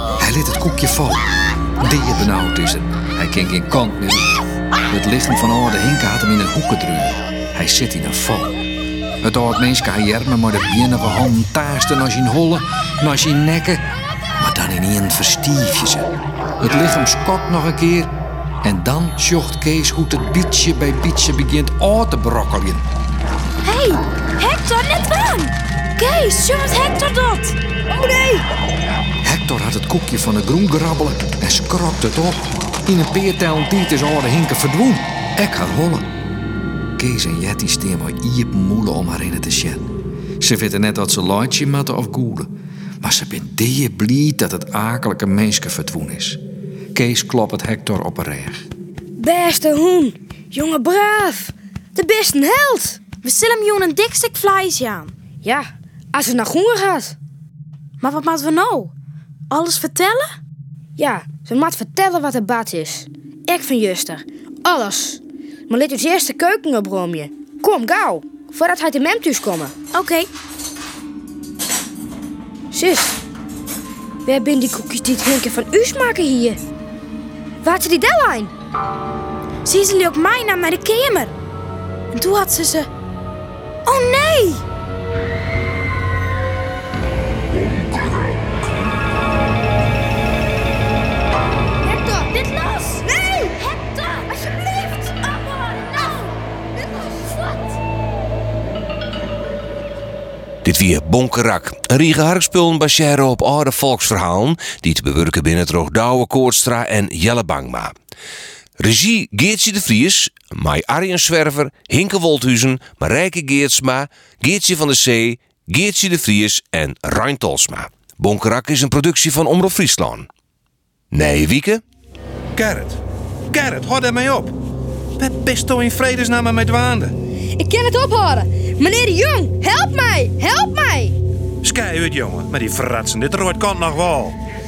Hij liet het koekje vallen. Die benauwd is het. Hij kan geen kant meer. Het lichaam van oude Hinke had hem in een hoek gedrukt. Hij zit in een val. Het oude mens kan jermen maar de van handen taasten naar zijn holle, naar zijn nekken. Maar dan in één verstief je ze. Het lichaam skokt nog een keer. En dan zocht Kees hoe het bietje bij bietje begint uit te brokkelen. Hé, hey, Hector, net waan! Kees, wat Hector dat? Oh nee! Hector had het koekje van de groen gerabbelen en skrokt het op. In een peertel tijd is oude Hinke verdwoen. Ik haar hollen. Kees en Jetty steen maar iep moelen om haar in te zien. Ze weten net dat ze luidje matten of goelen. Maar ze ben die blij dat het akelige mensje verdwoen is. Kees klopt het Hector op een reg. Beste hoen. Jongen braaf. De beste held. We zullen hem een dik stuk vlees aan. Ja, als het naar groen gaat. Maar wat moeten we nou? Alles vertellen? Ja, ze moet vertellen wat er bad is. Ik van Juster. Alles. Maar let ons eerst de keuken opruimen. Kom, gauw. Voordat hij de mem thuis komen. Oké, Zus. We hebben die koekjes die het van u maken hier. Waar ze die deadline? ze ook mij naar naar de kamer. En toen had ze ze... Oh nee! Weer Bonkerak. Een riege harkspullen op oude volksverhalen die te bewerken binnen het Douwe Koortstra en Jelle Bangma. Regie Geertje de Vries, Mai Arjen Zwerver, Hinke Wolthuizen, Marijke Geertsma, Geertje van de Zee, Geertje de Vries en Rijn Tolsma. Bonkerak is een productie van Omroep Friesland. Nee, Wieke? Gerrit, Gerrit, houd ermee op. Wat bist in vredesnaam met waande? Ik kan het ophouden. Meneer de Jong, help mij! Help mij! Skij uit, jongen, met die fratsen. Dit rood kan nog wel.